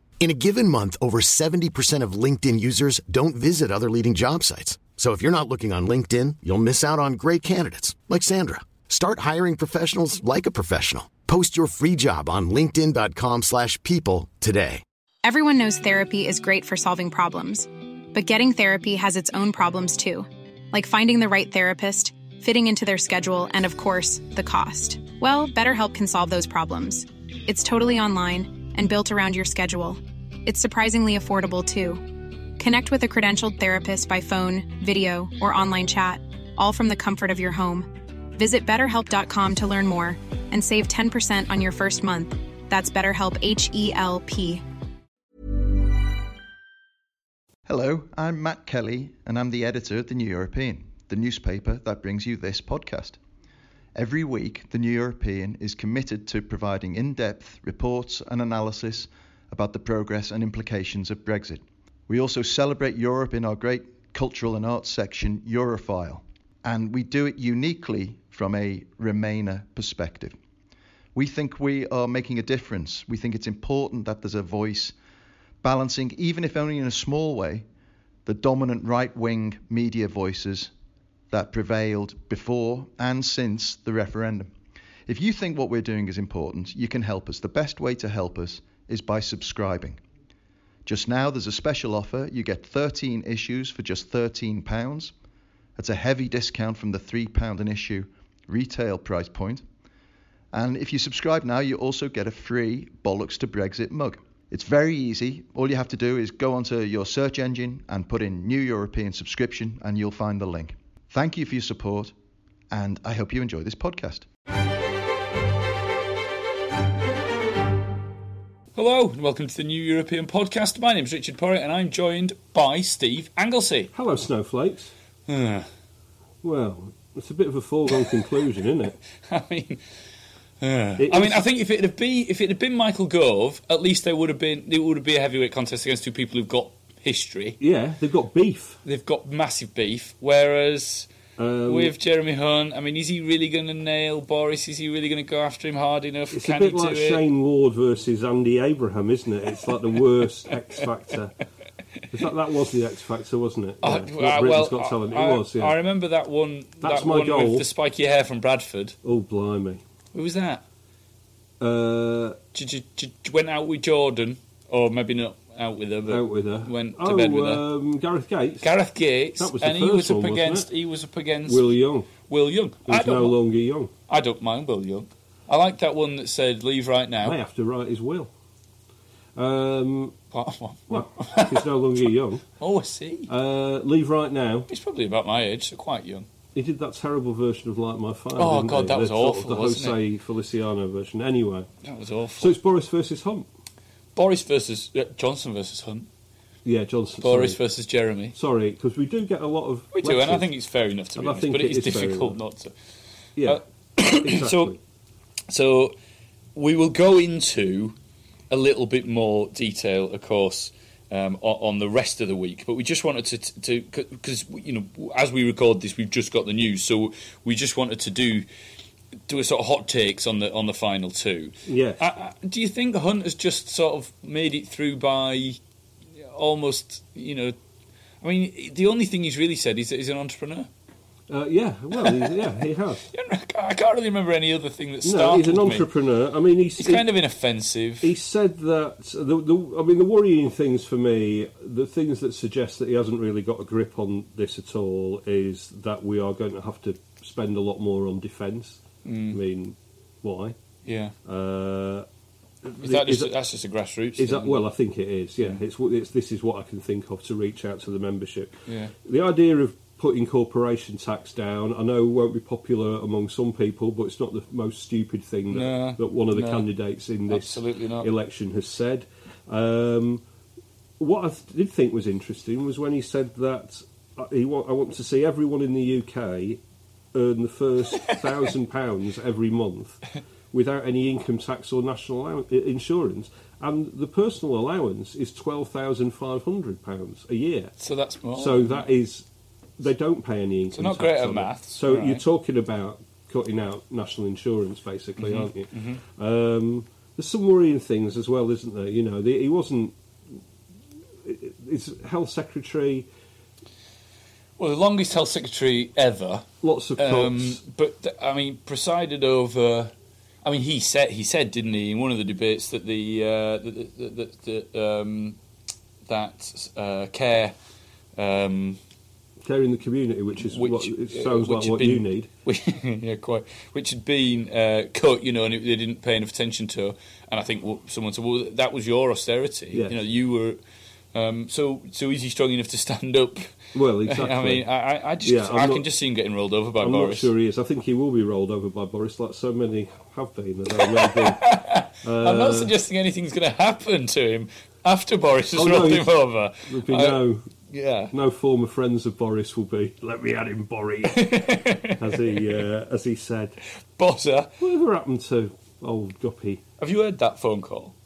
In a given month, over 70% of LinkedIn users don't visit other leading job sites. So if you're not looking on LinkedIn, you'll miss out on great candidates like Sandra. Start hiring professionals like a professional. Post your free job on linkedin.com/people slash people today. Everyone knows therapy is great for solving problems, but getting therapy has its own problems too, like finding the right therapist, fitting into their schedule, and of course, the cost. Well, BetterHelp can solve those problems. It's totally online and built around your schedule. It's surprisingly affordable too. Connect with a credentialed therapist by phone, video, or online chat, all from the comfort of your home. Visit betterhelp.com to learn more and save 10% on your first month. That's BetterHelp H E L P. Hello, I'm Matt Kelly, and I'm the editor of The New European, the newspaper that brings you this podcast. Every week, The New European is committed to providing in depth reports and analysis about the progress and implications of Brexit. We also celebrate Europe in our great cultural and arts section, Europhile, and we do it uniquely from a Remainer perspective. We think we are making a difference. We think it's important that there's a voice balancing, even if only in a small way, the dominant right wing media voices that prevailed before and since the referendum. If you think what we're doing is important, you can help us. The best way to help us is by subscribing. Just now, there's a special offer. You get 13 issues for just £13. That's a heavy discount from the £3 an issue retail price point. And if you subscribe now, you also get a free Bollocks to Brexit mug. It's very easy. All you have to do is go onto your search engine and put in New European subscription, and you'll find the link. Thank you for your support, and I hope you enjoy this podcast. Hello and welcome to the New European Podcast. My name's Richard Porritt and I'm joined by Steve Anglesey. Hello, snowflakes. Ugh. Well, it's a bit of a foregone conclusion, isn't it? I mean, ugh. It I mean, is- I think if it had been if it had been Michael Gove, at least there would have been it would be a heavyweight contest against two people who've got history. Yeah, they've got beef. They've got massive beef. Whereas Um, with Jeremy Hunt, I mean, is he really going to nail Boris? Is he really going to go after him hard enough? it's Can a bit he do like it? Shane Ward versus Andy Abraham, isn't it? It's like the worst X Factor. In fact, that was the X Factor, wasn't it? Oh, uh, Yeah, not Britain's well, Got Talent. It I, was. Yeah. I remember that one. That's that one my with goal. the spiky hair from Bradford. oh, blimey. Who was that? Uh, J- j- j- j- went out with Jordan, or maybe not out with her, but out with her. went to oh, bed with her. um, Gareth Gates. Gareth Gates, That was the and he first was up one, wasn't against it? he was up against Will, Will Young, Young. I who's don't, no mi- longer young. I don't mind Will Young. I like that one that said "Leave right now." They have to write his will. Um, What- what- well, he's no longer young. Oh, I see. Uh, leave right now. He's probably about my age, so quite young. He did that terrible version of Light My Fire. Oh, didn't God, he? that The was sort of awful, The wasn't Jose Feliciano version. Anyway, That was awful. so it's Boris versus Hunt. Boris versus uh, Johnson versus Hunt. Yeah, Johnson. Boris sorry. versus Jeremy. Sorry, because we do get a lot of. We do, and I think it's fair enough to be And I honest, think but it it is, is fair difficult not to. Yeah. uh, exactly. so- So we will go into a little bit more detail, of course, um, o- on the rest of the week. But we just wanted to, to because you know, as we record this, we've just got the news, so we just wanted to do do a sort of hot takes on the on the final two. yeah. I, I, do you think Hunt has just sort of made it through by almost, you know? I mean, the only thing he's really said is that he's an entrepreneur. Uh, yeah. Well, he's, yeah, he has. I can't really remember any other thing that startled No, he's an me. entrepreneur. I mean, he's It's kind of inoffensive. He said that the, the, I mean, the worrying things for me, the things that suggest that he hasn't really got a grip on this at all, is that we are going to have to spend a lot more on defence. Mm. I mean, why? yeah. Uh, Is that is just, that's just a grassroots. is that thing. well? I think it is. Yeah, it's what it's. This is what I can think of to reach out to the membership. Yeah. The idea of putting corporation tax down, I know, won't be popular among some people, but it's not the most stupid thing that, No, that one of the no. candidates in this Absolutely not. election has said. Um, what I th- did think was interesting was when he said that uh, he wa- I want to see everyone in the UK earn the first thousand pounds every month without any income tax or national allow- insurance, and the personal allowance is twelve thousand five hundred pounds a year. So that's more. So that is they don't pay any income. So not tax great at on it. maths, So right. you're talking about cutting out national insurance, basically, Mm-hmm. aren't you? Um, there's some worrying things as well, isn't there? You know, the, he wasn't. It's health secretary, well, the longest health secretary ever. lots of cuts. Um, but th- I mean, presided over. I mean, he said he said, didn't he, in one of the debates that the uh, that that, that, that, um, that uh, care. Um, care in the community, which is which what it sounds uh, which like had what been- you need. Which, yeah, quite. Which had been uh, cut, you know, and it, they didn't pay enough attention to. And I think well, someone said, "Well, that was your austerity." Yes. You know, you were. Um, so, so is he strong enough to stand up? Well, exactly. I mean, I, I- I just, Yeah, I'm I not- can just see him getting rolled over by I'm Boris. not sure he is. I think he will be rolled over by Boris, like so many have been. That they may be. I'm uh, not suggesting anything's going to happen to him after Boris has Oh, no, rolled he- him over. There'll be I- no, yeah. no former friends of Boris will be. Let me add him, Boris, as he uh, as he said. Bossa, Whatever happened to old Guppy? have you heard that phone call?